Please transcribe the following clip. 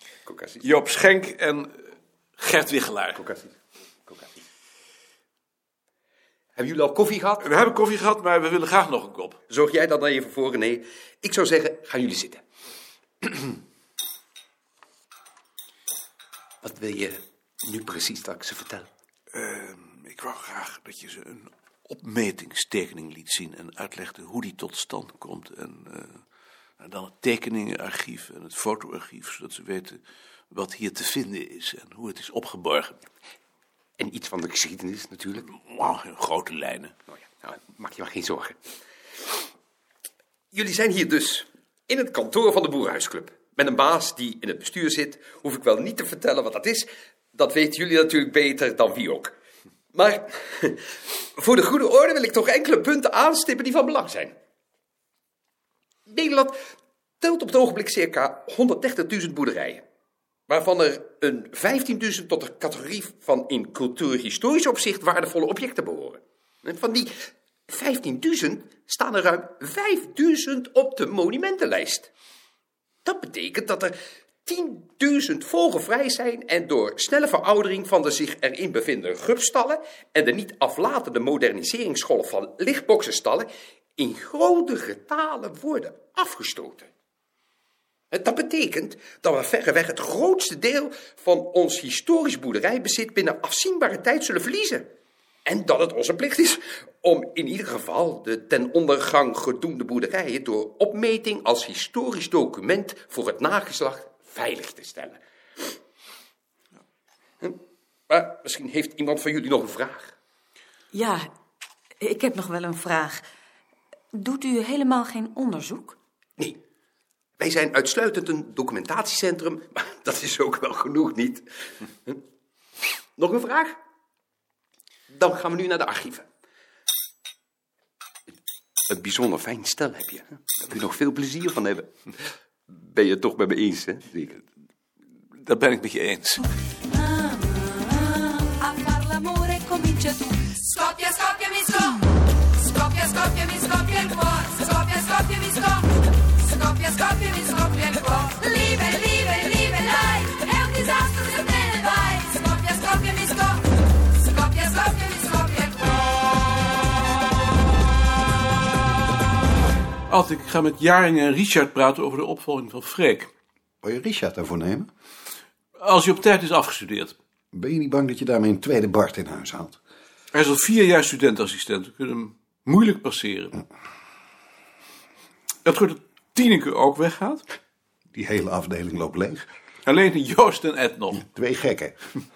Caucasisch, Joop Schenk en Gert Wichelaar. Caucasisch, Caucasisch. Hebben jullie al koffie gehad? We hebben koffie gehad, maar we willen graag nog een kop. Zorg jij dat dan even voor? Nee, ik zou zeggen, gaan jullie zitten. Wat wil je nu precies dat ik ze vertel? Ik wou graag dat je ze een opmetingstekening liet zien en uitlegde hoe die tot stand komt. En, eh, en dan het tekeningenarchief en het fotoarchief, zodat ze weten wat hier te vinden is en hoe het is opgeborgen. En iets van de geschiedenis natuurlijk. Wow, in grote lijnen. Nou ja, nou, maak je maar geen zorgen. Jullie zijn hier dus, in het kantoor van de Boerenhuisclub. Met een baas die in het bestuur zit, hoef ik wel niet te vertellen wat dat is. Dat weten jullie natuurlijk beter dan wie ook. Maar voor de goede orde wil ik toch enkele punten aanstippen die van belang zijn. Nederland telt op het ogenblik circa 130.000 boerderijen. Waarvan er een 15.000 tot de categorie van in cultuurhistorisch opzicht waardevolle objecten behoren. En van die 15.000 staan er ruim 5.000 op de monumentenlijst. Dat betekent dat er 10.000 vogelvrij zijn en door snelle veroudering van de zich erin bevindende grubstallen en de niet aflatende moderniseringsgolf van lichtboksenstallen in grote getalen worden afgestoten. En Dat betekent dat we verreweg het grootste deel van ons historisch boerderijbezit binnen afzienbare tijd zullen verliezen. En dat het onze plicht is om in ieder geval de ten ondergang gedoemde boerderijen door opmeting als historisch document voor het nageslacht veilig te stellen. Hm, Maar misschien heeft iemand van jullie nog een vraag. Ja, ik heb nog wel een vraag. Doet u helemaal geen onderzoek? Nee, wij zijn uitsluitend een documentatiecentrum, maar dat is ook wel genoeg, niet? Hm. Nog een vraag? Dan gaan we nu naar de archieven. Een bijzonder fijn stel heb je. hè? Daar kun je nog veel plezier van hebben. Ben je het toch met me eens, hè? Zeker. Dat ben ik met je eens. A far l'amore comincia tu. Scoppia, scoppia, mi scoppia. Scoppia, scoppia, mi scoppia il cuore. Scoppia, scoppia, mi scoppia. Scoppia, scoppia, mi scoppia il cuore. Lieve, lieve, lieve, dai. È un disastro se te ne vai. Scoppia, scoppia, mi scoppia. Scoppia, scoppia, mi scoppia il cuore. Altijd, ik ga met Jaring en Richard praten over de opvolging van Freek. Wil je Richard daarvoor nemen? Als hij op tijd is afgestudeerd. Ben je niet bang dat je daarmee een tweede Bart in huis haalt? Hij is al vier jaar studentassistent. We kunnen hem moeilijk passeren. Het goed dat Tineke ook weggaat. Die hele afdeling loopt leeg. Alleen Joost en Ed nog. Twee gekken.